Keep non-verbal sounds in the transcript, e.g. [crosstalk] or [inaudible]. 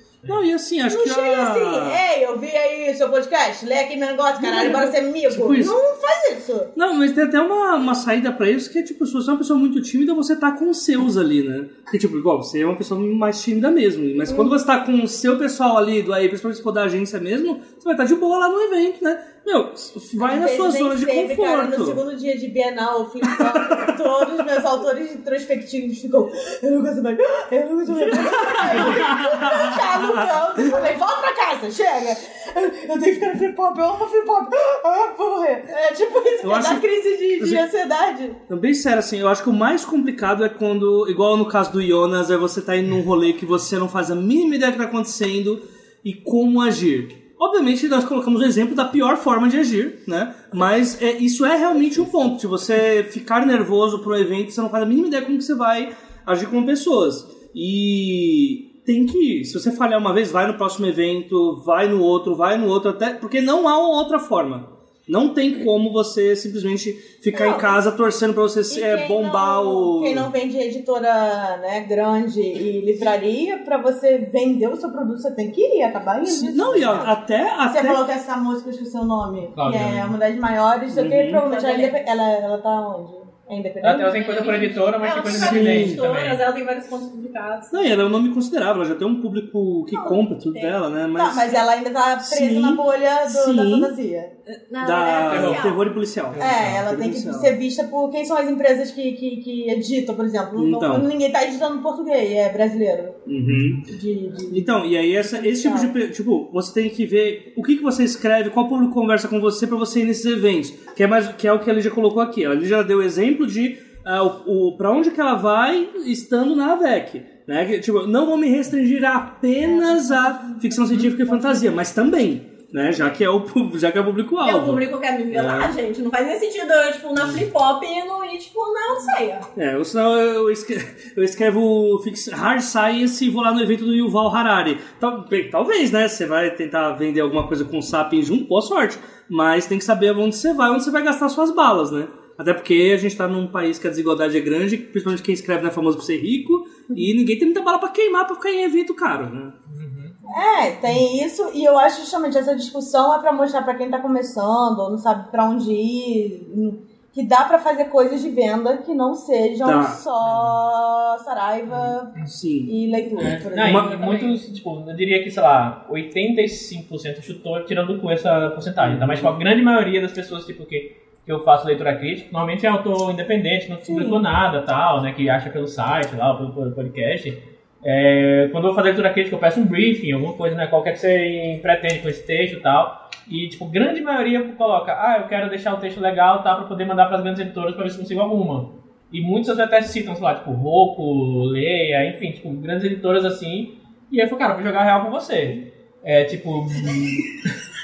Não, e assim, acho não que. chega a- assim, ei, eu vi aí seu podcast, lê aqui meu negócio, caralho, bora ser amigo. Tipo isso. Não faz isso. Não, mas tem até uma, uma saída pra isso que é tipo, se você é uma pessoa muito tímida, você tá com os seus ali, né? Porque, tipo, igual, você é uma pessoa mais tímida mesmo. Mas quando você tá com o seu pessoal ali, do aí, principalmente se for da agência mesmo, você vai estar de boa lá no evento, né? Meu, vai na Às sua vezes nem zona de sempre, Cara, no conforto. segundo dia de Bienal, eu fico, [laughs] todos os meus autores introspectivos ficam, eu não gosto mais, eu não gosto mais. [laughs] Eu já no canto, eu falei, volta pra casa, chega. Eu tenho que ficar no free pop, eu amo free pop, ah, vou morrer. É tipo isso, Eu é acho- da crise de, de assim- ansiedade. Então, bem sério, assim, eu acho que o mais complicado é quando, igual no caso do Jonas, é você tá indo num rolê que você não faz a mínima ideia do que tá acontecendo e como agir. Obviamente, nós colocamos o exemplo da pior forma de agir, né? Mas é, isso é realmente um ponto. Se você ficar nervoso pro evento, você não faz a mínima ideia como que você vai agir com pessoas. E tem que ir. Se você falhar uma vez, vai no próximo evento, vai no outro, vai no outro, até porque não há outra forma. Não tem como você simplesmente ficar Não. em casa torcendo pra você se- E é, quem não- bombar o. Quem não vende editora né, grande e livraria, pra você vender o seu produto, você tem que ir acabar indo. Não, e ó, até. Você até... falou que essa música, eu esqueci o nome, Cláudia, que é né? uma das maiores, só que Uhum. provavelmente ela, é indep- ela, ela tá onde? É Ela, tá ela independente? tem coisa por editora, mas Ela tem coisa tem várias independente editoras, também. ela tem vários contos publicados. Não, e ela é um nome considerável, ela já tem um público que compra tudo tem. dela, né? Tá, Mas. mas ela ainda tá presa Sim, na bolha do- da sim. tá fantasia. Na Da... é oficial. Terror e policial. É, ela tem que Policial. ser vista por quem são as empresas que, que, que editam, por exemplo. Não- Então. Ninguém tá editando em português, é brasileiro. Uhum. De, de- Então, e aí essa- esse tipo de. pe- Tipo, você tem que ver o que, que você escreve, qual público conversa com você pra você ir nesses eventos. Que é, mais, que é o que a Lígia colocou aqui. ó. A Lígia deu exemplo de ah, o, o, pra onde que ela vai estando na AVEC. Né? Que, tipo, não vou me restringir apenas à ficção científica e fantasia, mas também, né? Já que é o, pú- já que é o Porque o público-alvo. público quer me É. violar, gente. Não faz nem sentido eu, tipo, na flip hop e não ir, tipo, não sei. É, ou senão eu, escre- eu escrevo fix- hard science e vou lá no evento do Yuval Harari. Tal- bem, talvez, né? Você vai tentar vender alguma coisa com sapiens junto, boa sorte. Mas tem que saber onde você vai, onde você vai gastar suas balas, né? Até porque a gente tá num país que a desigualdade é grande, principalmente quem escreve não é famoso por ser rico, e ninguém tem muita bala pra queimar pra ficar em evento caro, né? É, tem isso, e eu acho justamente essa discussão é pra mostrar pra quem tá começando, ou não sabe pra onde ir, que dá pra fazer coisas de venda que não sejam Tá. só Saraiva Sim. e leitura, por Não, e exemplo. e muitos, tipo, eu diria que, sei lá, 85% chutou tirando com essa porcentagem, tá? Mas, tipo, a grande maioria das pessoas, tipo, que, que eu faço leitura crítica, normalmente é autor independente, que não publicou nada, tal, né? Que acha pelo site, lá, pelo, pelo podcast. É, quando eu vou fazer leitura crítica, eu peço um briefing, alguma coisa, né? Qual que é que você pretende com esse texto e tal. E, tipo, grande maioria coloca, ah, eu quero deixar o texto legal, tá? Pra poder mandar pras grandes editoras pra ver se consigo alguma. E muitas até citam, sei lá, tipo, Roku, Leia, enfim, tipo, grandes editoras assim. E aí eu falo, cara, eu vou jogar real com você. É, tipo... [laughs]